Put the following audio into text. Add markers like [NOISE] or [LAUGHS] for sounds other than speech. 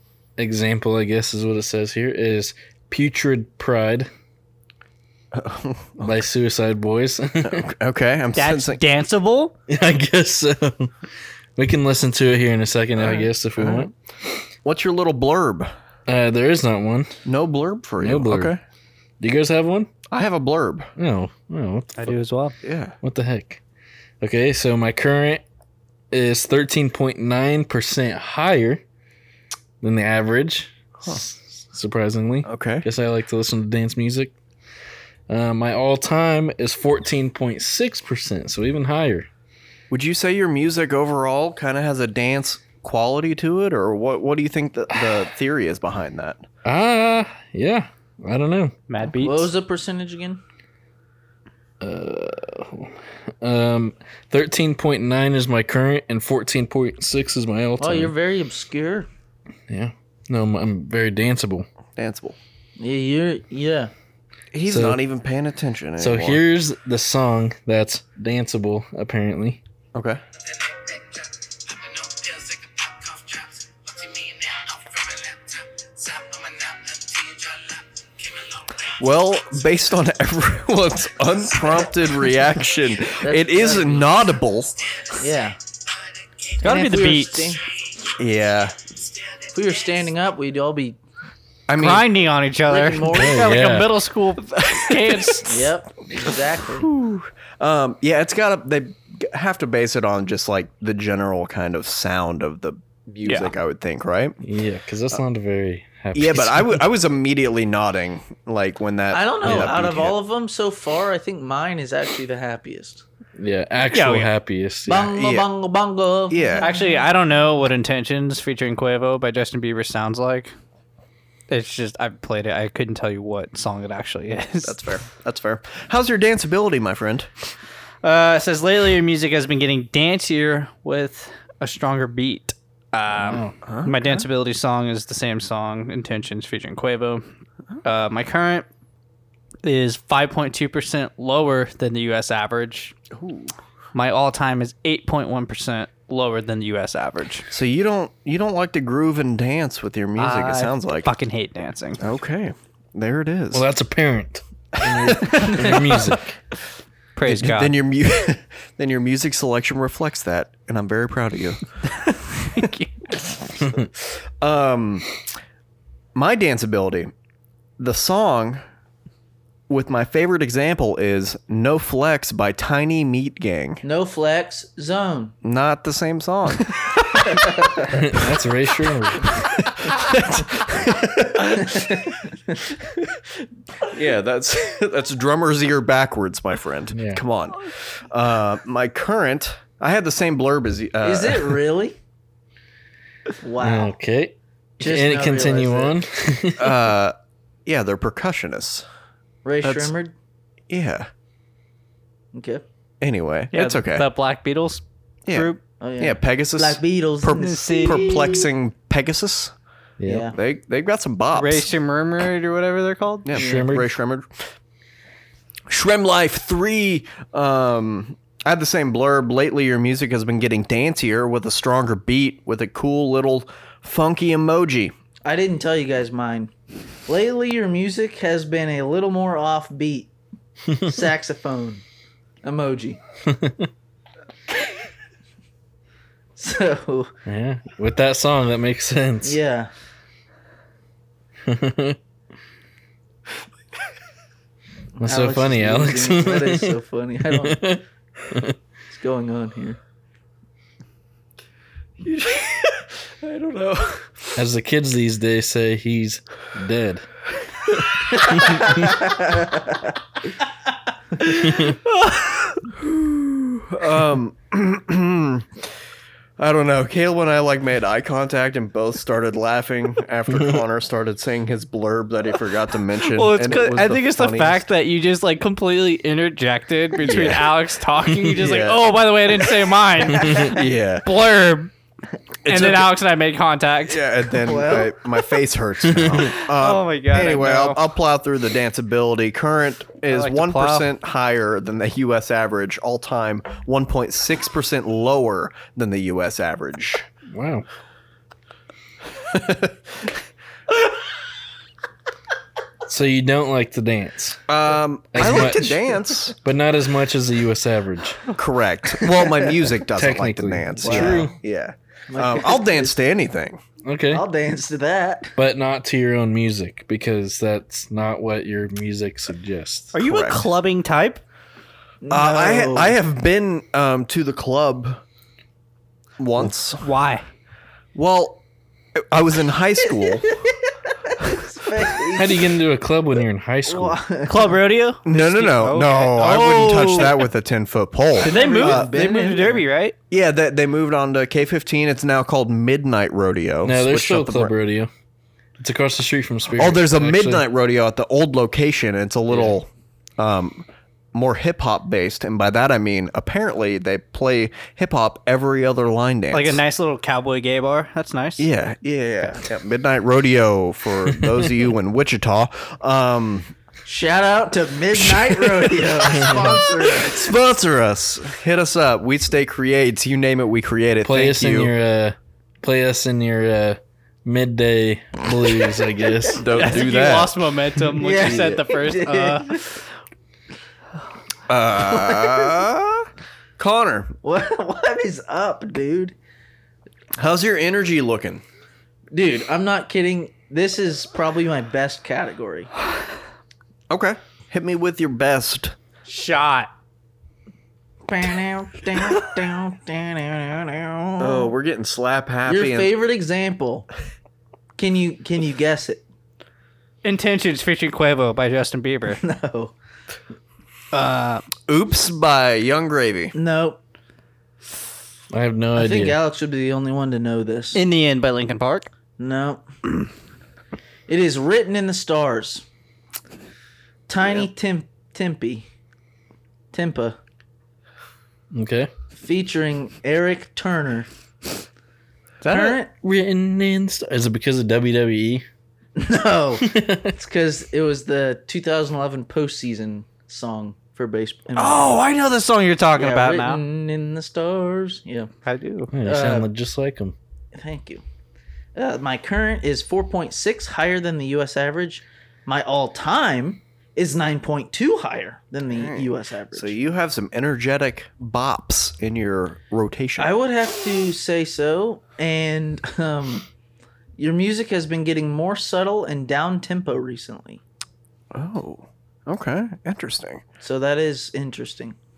example, I guess, is what it says here is "Putrid Pride" [LAUGHS] by Suicide Boys. [LAUGHS] Okay, I'm That's sensing. danceable. I guess so. We can listen to it here in a second, I guess, if we want. What's your little blurb? Uh, there is not one. No blurb for you. No blurb. Okay. Do you guys have one? I have a blurb. No. No. What the I do as well. Yeah. What the heck? Okay, so my current is 13.9% higher than the average, s- surprisingly. Okay. Guess I like to listen to dance music. Uh, my all time is 14.6%, so even higher. Would you say your music overall kind of has a dance quality to it, or what? What do you think that [SIGHS] the theory is behind that? Ah, yeah. I don't know. Mad beats. What was the percentage again? Um, 13.9 is my current, and 14.6 is my all Oh, time. you're very obscure. yeah. No, I'm, I'm very danceable. Oh, Danceable. Yeah, you're yeah. He's So- not even paying attention anymore. So here's the song that's danceable, apparently. Okay. Well, based on [LAUGHS] everyone's unprompted [LAUGHS] reaction, it is inaudible. Yeah. It's gotta And be if the we were beats. sta- Yeah. if we were standing up, we'd all be. I mean, Grinding on each other. Rick [LAUGHS] and Morty. like Yeah. a middle school kids. Yep. Exactly. um, yeah, it's got to, they g- have to base it on just like the general kind of sound of the music, I would think, right? Yeah, because that's not a very happy. Yeah, but I wa- I was immediately nodding, like when that. I don't know. that Out beat of hit. all of them so far, I think mine is actually the happiest. yeah, actual oh, Yeah, yeah. happiest. Yeah. Bongo, yeah. bongo, bongo. Yeah. Actually, I don't know what Intentions featuring Quavo by Justin Bieber sounds like. It's just I played it. I couldn't tell you what song it actually is. That's fair. That's fair. How's your danceability, my friend? Uh, it says lately your music has been getting dancier with a stronger beat. Oh, Um, My danceability song is the same song, Intentions featuring Quavo. Uh, my current is 5.2% lower than the US average. My all time is 8.1% lower than the US average. So you don't you don't like to groove and dance with your music? it sounds like. Fucking hate dancing. Okay, there it is. Well, that's apparent [LAUGHS] in your, in your music. Praise God. then your mu- [LAUGHS] then your music selection reflects that, and I'm very proud of you. [LAUGHS] Um, my danceability, the song with my favorite example is "No Flex" by Tiny Meat Gang. No flex zone. Not the same song. That's racial. [LAUGHS] Yeah, that's [LAUGHS] that's drummer's ear backwards, my friend. Yeah. Come on. Uh, my current, I had the same blurb as. y- Uh, [LAUGHS] Is it really? Wow. Okay. Just and now continue on. [LAUGHS] realized Uh, yeah, they're percussionists. Ray That's- Shrimmered. Yeah. Okay. Anyway, Yeah, it's okay. The Black Beatles yeah. group. Oh yeah. yeah, Pegasus. Black Beatles. per- in the city. perplexing Pegasus. Yeah. They they've got some bops. Race your Murmured or whatever they're called. yeah, Shrimmered. Ray Shrimmered. Shrem Life Three. Um, I had the same blurb. Lately, your music has been getting dancier with a stronger beat, with a cool little funky emoji. I didn't tell you guys mine. Lately, your music has been a little more offbeat. [LAUGHS] Saxophone emoji. so Yeah. With that song, that makes sense. yeah, That's so Alex is funny, Alex. losing it. that is so funny. I [LAUGHS] don't. What's going on here? [LAUGHS] I don't know. [LAUGHS] As the kids these days say, he's dead. Um, [CLEARS THROAT] I don't know. Caleb and I like made eye contact and both started laughing [LAUGHS] after Connor started saying his blurb that he forgot to mention. Well, it's and it cause, was I think it's the funniest- fact that you just like completely [LAUGHS] interjected between Alex talking. You just Yeah. like, oh, by the way, I didn't say [LAUGHS] mine. [LAUGHS] yeah, Blurb. and It's then okay. Alex and I made contact. yeah, and then Well. I- my face hurts. Now. [LAUGHS] Uh, [LAUGHS] Oh my God, I Anyway, I'll, know. I'll plow through the danceability. Current is like to one percent higher than the U.S. average all time. One point six percent lower than the U.S. average. [LAUGHS] Wow. so you don't like to dance, Um, As I like to much. dance. but not as much as the U.S. average. Correct. Well, my music doesn't like to Technically. dance. Wow. Yeah. True. Yeah. Um, I'll dance to anything. Okay. I'll dance to that. But not to your own music because that's not what your music suggests. Are you Correct. a clubbing type? Uh, No. I I have been um, to the club once. Why? Well, I was in high [LAUGHS] school. How do you get into a club when you're in high school? Club rodeo? [LAUGHS] No, no, no, no. I wouldn't touch that Uh, with a ten foot pole. Oh. Did they move? they been moved to in Derby, right? Yeah, they, they moved on to K fifteen. It's now called Midnight Rodeo. No, there's Switched still up the Club bra- Rodeo. It's across the street from Spirit. Oh, there's a actually. Midnight Rodeo at the old location. It's a little um, more hip hop based, and by that I mean apparently they play hip hop every other line dance. Like a nice little cowboy gay bar. That's nice. Yeah, yeah, yeah. yeah. Midnight Rodeo [LAUGHS] for those of you in Wichita. Um, Shout out to Midnight Rodeo [LAUGHS] sponsor. us. sponsor us. Hit us up. We stay creates. You name it, we create it. Play Thank us you. in your uh, play us in your uh, midday blues, [LAUGHS] I guess. Don't [LAUGHS] I do think that. You lost momentum when you said [LAUGHS] the first. Uh, Uh, Connor, what what is up, dude? how's your energy looking? Dude, I'm not kidding. This is probably my best category. Okay, hit me with your best. shot. Oh, oh, we're getting slap happy. your and- favorite example. Can you can you guess it? [LAUGHS] Intentions featuring Quavo by Justin Bieber. No. Oops by Young Gravy. No. I have no I idea. think Alex should be the only one to know this. In the end by Linkin Park. No. it is written in the stars. Tiny Tim Tempe. Tempa. okay. Featuring Eric Turner. Is that it? Turner? Written in. St- Is it because of E? [LAUGHS] WWE? No. it's because it was the 2011 postseason song for baseball. Oh, I know the song you're talking about now. written in the stars. Yeah. I do. Yeah, you Uh, sound like just like him. Thank you. Uh, my current is 4.6 higher than the U.S. average. My all-time is 9.2 higher than the U.S. average. So you have some energetic bops in your rotation. I would have to say so. And um, your music has been getting more subtle and down tempo recently. oh, okay, interesting. So that is interesting.